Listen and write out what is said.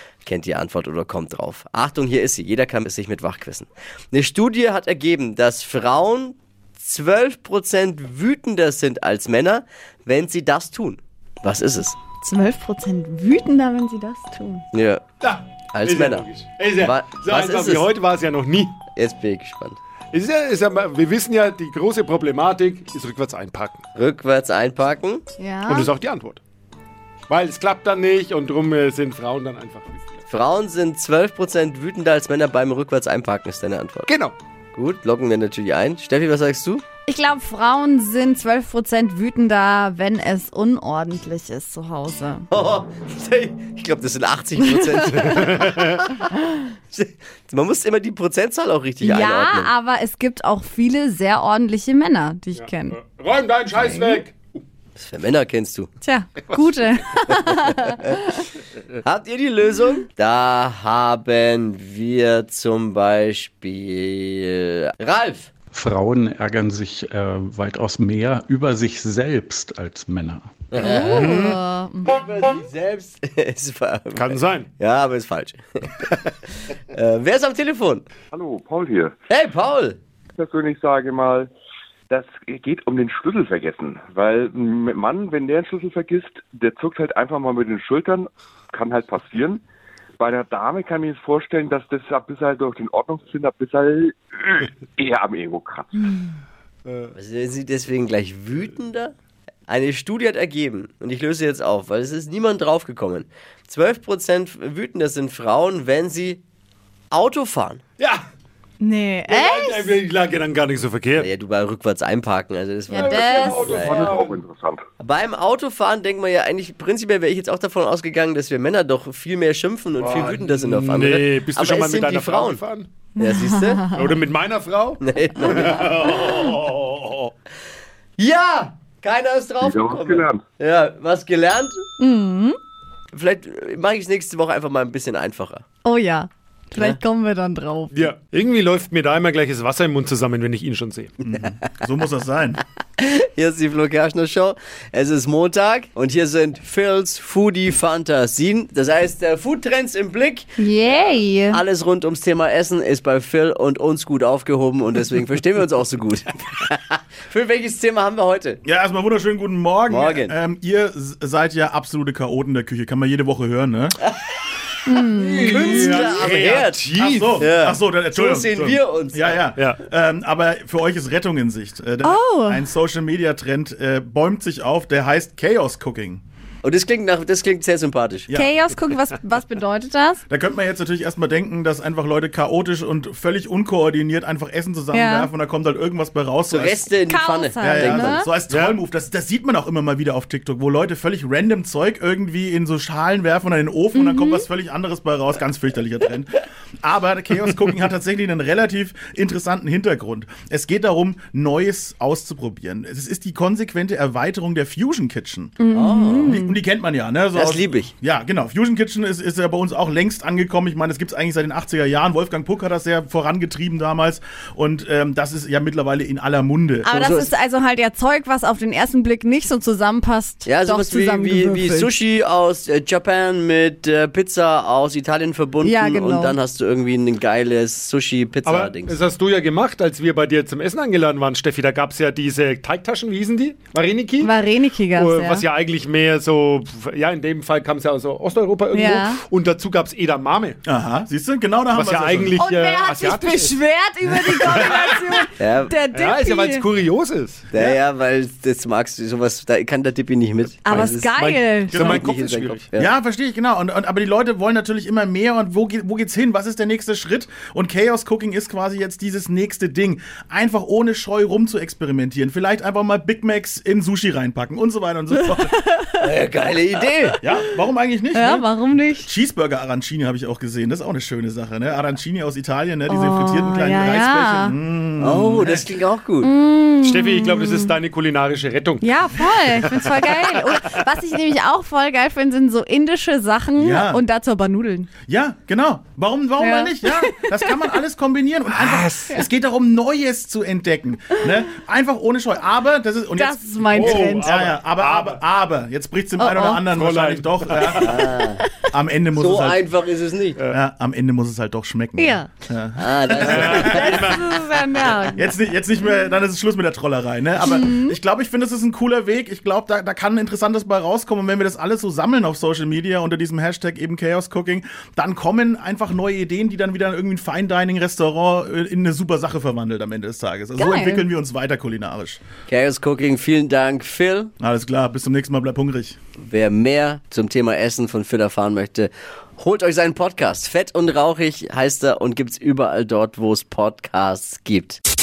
kennt die Antwort oder kommt drauf. Achtung, hier ist sie. Jeder kann es sich mit wachquissen. Eine Studie hat ergeben, dass Frauen 12% wütender sind als Männer, wenn sie das tun. Was ist es? 12% wütender, wenn sie das tun. Ja. Ja, Als ist ja Männer. logisch. Ist ja- Wa- so einfach wie heute war es ja noch nie. Jetzt bin ich gespannt. Es Ist ja, ist ja, wir wissen ja, die große Problematik ist rückwärts einpacken. Rückwärts einpacken? Ja. Und das ist auch die Antwort. Weil es klappt dann nicht und drum äh, sind Frauen dann einfach wütend. Frauen sind 12% wütender als Männer beim Rückwärts einparken, ist deine Antwort. Genau. Gut, loggen wir natürlich ein. Steffi, was sagst du? Ich glaube, Frauen sind 12% wütender, wenn es unordentlich ist zu Hause. Oh, ich glaube, das sind 80%. Man muss immer die Prozentzahl auch richtig Ja, ah. einordnen. aber es gibt auch viele sehr ordentliche Männer, die ich kenne. Äh, Räum deinen Scheiß weg! Was für Männer kennst du? Tja, gute. Habt ihr die Lösung? Da haben wir zum Beispiel Ralf. Frauen ärgern sich äh, weitaus mehr über sich selbst als Männer. Über sich selbst. Es war- Kann sein. Ja, aber ist falsch. äh, wer ist am Telefon? Hallo, Paul hier. Hey, Paul! Ich persönlich sage mal, das geht um den Schlüssel vergessen. Weil ein Mann, wenn der einen Schlüssel vergisst, der zuckt halt einfach mal mit den Schultern. Kann halt passieren. Bei einer Dame kann ich mir vorstellen, dass das ein bisschen durch den Ordnungssinn ein bisschen äh, eher am Ego kratzt. Sind Sie deswegen gleich wütender? Eine Studie hat ergeben, und ich löse jetzt auf, weil es ist niemand draufgekommen. 12% wütender sind Frauen, wenn sie Auto fahren. Ja! Nee, echt? Ich lag ja dann gar nicht so verkehrt. Ja, du bei rückwärts einparken, also das Ja, war... das. Das ist auch interessant. Beim Autofahren denkt man ja eigentlich, prinzipiell wäre ich jetzt auch davon ausgegangen, dass wir Männer doch viel mehr schimpfen und viel wütender sind auf andere. Nee, bist du Aber schon mal es mit sind die deiner Frau Frauen. gefahren? Ja, siehst du? Oder mit meiner Frau? Nee, noch nicht. ja! Keiner ist Wieder was draufgekommen. gelernt. Ja, was gelernt? Mhm. Vielleicht mache ich es nächste Woche einfach mal ein bisschen einfacher. Oh ja, vielleicht kommen wir dann drauf. Ja. Irgendwie läuft mir da immer gleich das Wasser im Mund zusammen, wenn ich ihn schon sehe. So muss das sein. Hier ist die Flo Kerschner Show. Es ist Montag und hier sind Phil's Foodie Fantasien. Das heißt, der Food Trends im Blick. Yay! Alles rund ums Thema Essen ist bei Phil und uns gut aufgehoben und deswegen verstehen wir uns auch so gut. Phil, welches Thema haben wir heute? Ja, erstmal wunderschönen guten Morgen. Morgen. Ähm, ihr s- seid ja absolute Chaoten der Küche. Kann man jede Woche hören, ne? Künstler am Herd. Ach so, Ja. ach so dann, Entschuldigung. So sehen Entschuldigung. wir uns. Ja, ja. Ja. Ähm, aber für euch ist Rettung in Sicht. Äh, der- Oh. Ein Social-Media-Trend äh, bäumt sich auf, der heißt Chaos-Cooking. Und das klingt, nach, das klingt sehr sympathisch. Ja. Chaos, guck, was, was bedeutet das? Da könnte man jetzt natürlich erstmal denken, dass einfach Leute chaotisch und völlig unkoordiniert einfach Essen zusammenwerfen Ja. und da kommt halt irgendwas bei raus. So als- Reste in die Chaos Pfanne. halt, ja, ja. ne? So als Trollmove. Das, das sieht man auch immer mal wieder auf TikTok, wo Leute völlig random Zeug irgendwie in so Schalen werfen oder in den Ofen und dann kommt was völlig anderes bei raus. Ganz fürchterlicher Trend. Aber der Chaos Cooking hat tatsächlich einen relativ interessanten Hintergrund. Es geht darum, Neues auszuprobieren. Es ist die konsequente Erweiterung der Fusion Kitchen. Und die, und die kennt man ja, ne? So Das aus- lieb ich. ja, genau. Fusion Kitchen ist, ist ja bei uns auch längst angekommen. Ich meine, es gibt es eigentlich seit den 80er Jahren. Wolfgang Puck hat das ja vorangetrieben damals. Und ähm, das ist ja mittlerweile in aller Munde. Aber das ist also halt ja Zeug, was auf den ersten Blick nicht so zusammenpasst. Ja, doch sowas wie, wie, wie zusammengewürfelt. Sushi aus äh, Japan mit äh, Pizza aus Italien verbunden Ja, genau. und dann hast du irgendwie ein geiles Aber Sushi-Pizza-Dings. das hast du ja gemacht, als wir bei dir zum Essen eingeladen waren, Steffi. Da gab es ja diese Teigtaschen, wie hießen die? Mariniki? Vareniki gab's, Äh, ja. Was ja eigentlich mehr so, ja, in dem Fall kam es ja aus Osteuropa irgendwo. Ja. Und dazu gab es Edamame. Aha, siehst du, genau da haben Was wir ja eigentlich. Und äh, wer hat sich asiatisch ist. beschwert über die Kombination? äh, Ja, Der Dippi. Ja, ist ja, weil es kurios ist. ja, ja, weil das magst du sowas, da kann der Dippi nicht mit. Aber Das ist geil. Mein, so, mein geht Kopf nicht in ist seinen schwierig. Ja. Ja, verstehe ich, genau. Und, und, aber die Leute wollen natürlich immer mehr und wo, geht, wo geht's hin? Was ist der nächste Schritt? Und Chaos Cooking ist quasi jetzt dieses nächste Ding. Einfach ohne Scheu rum zu experimentieren. Vielleicht einfach mal Big Macs in Sushi reinpacken und so weiter und so fort. Äh, geile Idee. ja, warum eigentlich nicht? Ja, ne? warum nicht? Cheeseburger Arancini habe ich auch gesehen. Das ist auch eine schöne Sache, ne? Arancini aus Italien, ne? Diese Oh, frittierten kleinen ja, ja. Reisbällchen. Mm. Oh, das klingt auch gut. Steffi, ich glaube, das ist deine kulinarische Rettung. Ja, voll. Ich find's voll geil. Oder was ich nämlich auch voll geil finde, sind so indische Sachen Ja. und dazu aber Nudeln. Ja, genau. Warum, warum warum Ja. mal nicht? Ja, das kann man alles kombinieren. Und einfach, es geht darum, Neues zu entdecken. Ne? Einfach ohne Scheu. Aber, das ist. Und Das jetzt, ist mein Trend. Ja, ja, aber, aber, aber, jetzt bricht es dem Oh, einen oder oh. anderen wahrscheinlich doch. Ja. Am Ende muss So es halt. einfach ist es nicht. Ja, am Ende muss es halt doch schmecken. Ja. Ja. Ah, das Das ist ja merken. Jetzt nicht, jetzt nicht mehr, dann ist es Schluss mit der Trollerei, ne? Aber ich glaube, ich finde, das ist ein cooler Weg. Ich glaube, da, da kann ein interessantes bei rauskommen. Und wenn wir das alles so sammeln auf Social Media unter diesem Hashtag eben Chaos Cooking, dann kommen einfach neue Ideen, die dann wieder irgendwie ein Fine Dining Restaurant äh, in eine super Sache verwandelt am Ende des Tages. Also so Geil. entwickeln wir uns weiter kulinarisch. Chaos Cooking, vielen Dank, Phil. Alles klar, bis zum nächsten Mal, bleib hungrig. Wer mehr zum Thema Essen von Phil erfahren möchte, holt euch seinen Podcast. Fett und rauchig heißt er und gibt's überall dort, wo es Podcasts gibt.